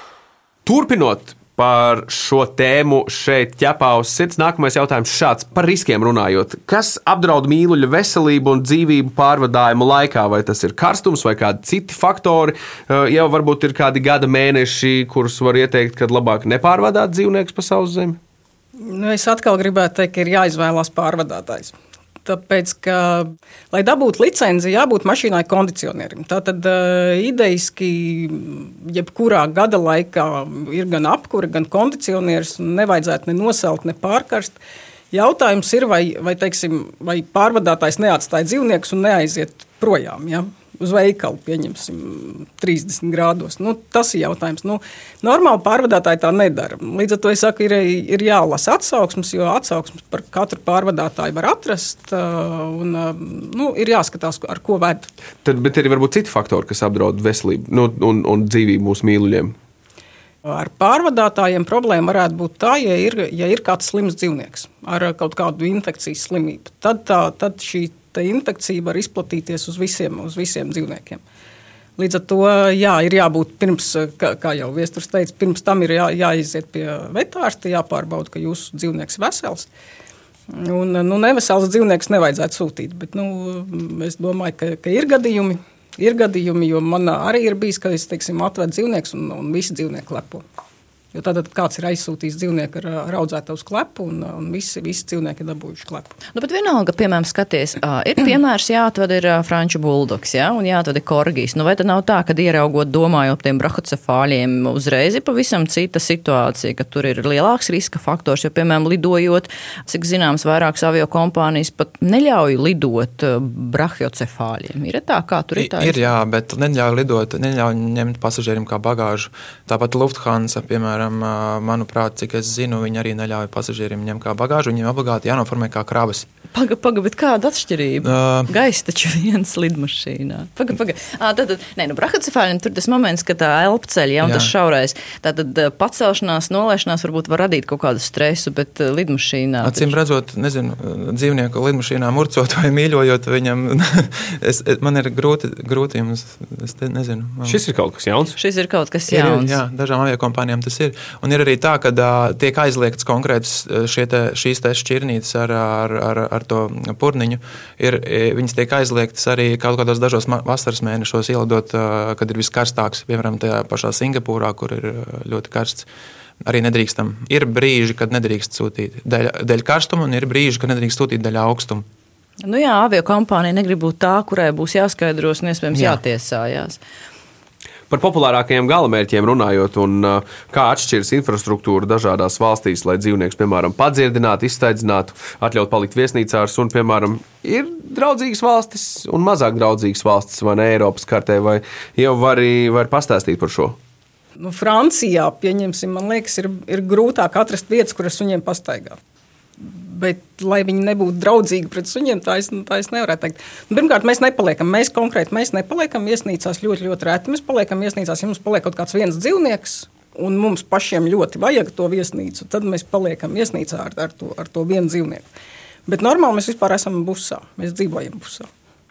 Turpinot par šo tēmu šeit, ķepā uz sirds, nākamais jautājums šāds par riskiem runājot. Kas apdraud mīluļa veselību un dzīvību pārvadājumu laikā? Vai tas ir karstums vai kādi citi faktori? Jau varbūt ir kādi gada mēneši, kurus var ieteikt, kad labāk nepārvadāt dzīvniekus pa savu zemi. Nu, es atkal gribētu teikt, ka ir jāizvēlās pārvadātājs. Tāpēc, ka, lai dabūtu licenci, jābūt mašīnai kondicionierim. Tā tad uh, idejiski, jebkurā gada laikā ir gan apkūra, gan kondicionieris, un nevajadzētu ne nosaukt, ne pārkarst. Jautājums ir, vai, vai, teiksim, vai pārvadātājs neatstāja dzīvniekus un neaiziet projām. Ja? Uz veikalu, pieņemsim, 30 grādos. Nu, tas ir jautājums. Nu, normāli pārvadātāji tā nedara. Līdz ar to es saku, ir, ir jālasa atsauksmes, jo atsauksmes par katru pārvadātāju var atrast. uh, Un, uh, nu, ir jāskatās, ar ko ved. Tad, bet ir varbūt citi faktori, kas apdraud veselību nu, un, un dzīvību mūsu mīluļiem. Ar pārvadātājiem problēma varētu būt tā, ja ir, ja ir kāds slims dzīvnieks ar kaut kādu infekcijas slimību. Tad, tā, tad šī infekcija var izplatīties uz visiem, uz visiem dzīvniekiem. Līdz ar to jā, ir jābūt pirms, kā, kā jau Viestures teica, pirms tam ir jā, jāiziet pie vetārsta, jāpārbauda, ka jūsu dzīvnieks ir vesels. Un, nu, nevesels dzīvnieks nevajadzētu sūtīt, bet nu, es domāju, ka, ka ir gadījumi, ir gadījumi, jo man arī ir bijis, ka es teiksim, atvedu dzīvnieku un, un visi dzīvnieki lepo. Jo tad kāds ir aizsūtījis dzīvnieku ar, ar audzētavu sklepu, un, un visi, visi dzīvnieki ir dabūjuši klepu. Nu, bet vienalga, piemēram, skaties, ir piemērs, jāatved ir franču buldogs, jā, un jāatved ir korgijas. Nu, vai tad nav tā, ka ieraugot, domājot tiem brahocefāļiem, uzreiz ir pavisam cita situācija, ka tur ir lielāks riska faktors, jo, piemēram, lidojot, cik zināms, vairākas avio kompānijas pat neļauj lidot ā, brahocefāļiem. Ir tā, kā tur ir tā? Ir, jā, bet neļauj lidot, neļauj ņemt pasažieriem kā bagāžu. Tāpat Lufthansa, piemēram, manuprāt, cik es zinu, viņi arī neļauj pasažieriem ņemt kā bagāžu. Viņiem obligāti jānoformē kā kravas. Paga, paga, bet kāda atšķirība? Uh, Gaisa taču viens lidmašīnā. Paga, paga. À, tad, tad, nē, nu, brahacefāļiem tur tas moments, ka tā elpceļa, ja, un Jā. tas šaurais, tātad pacelšanās, nolaišanās varbūt var radīt kaut kādu stresu, bet lidmašīnā. Acīm redzot, nezinu, dzīvnieku lidmašīnā murcot vai mīļojot viņam, es, es, man ir grūti, grūti jums, es te nezinu. Man... Šis ir kaut kas jauns. Šis ir kaut kas Ir, ir, jauns. jā, dažām aviokompānijām tas ir. Un ir arī tā, ka uh, tiek aizliegts konkrēts šie te, šīs te šķirnītes ar, ar, ar, ar to purniņu. Ir, e, viņas tiek aizliegtas arī kaut kādos dažos vasaras mēnešos ielidot, uh, kad ir viskarstāks, piemēram, tajā pašā Singapūrā, kur ir ā, ļoti karsts. Arī nedrīkstam. Ir brīži, kad nedrīkst sūtīt dēļ, dēļ karstuma, un ir brīži, kad nedrīkst sūtīt dēļ augstuma. Nu jā, avio kompānija negrib būt tā, kurai būs jāskaidros un iespējams Jā. jātiesājās. Par populārākajiem galamērķiem runājot, un uh, kā atšķiras infrastruktūra dažādās valstīs, lai dzīvnieks, piemēram, padzirdinātu, izstaidzinātu, atļaut palikt viesnīcās, un, piemēram, ir draudzīgas valstis un mazāk draudzīgas valstis, vai ne Eiropas kartē, vai jau var arī pastāstīt par šo. Nu, Francijā, pieņemsim, man liekas, ir, ir grūtāk atrast vietas, kur ar suņiem pastaigāt. Bet, lai viņi nebūtu draudzīgi pret suņiem, tā es, tā es nevaru teikt. Nu, pirmkārt, mēs nepaliekam. Mēs konkrēti mēs nepaliekam viesnīcās ļoti, ļoti reti. Mēs paliekam viesnīcās, ja mums paliek kaut kāds viens dzīvnieks. Un mums pašiem ļoti vajag to viesnīcu, tad mēs paliekam viesnīcā ar, ar, to, ar to vienu dzīvnieku. Bet normāli mēs vispār esam busā. Mēs dzīvojam busā.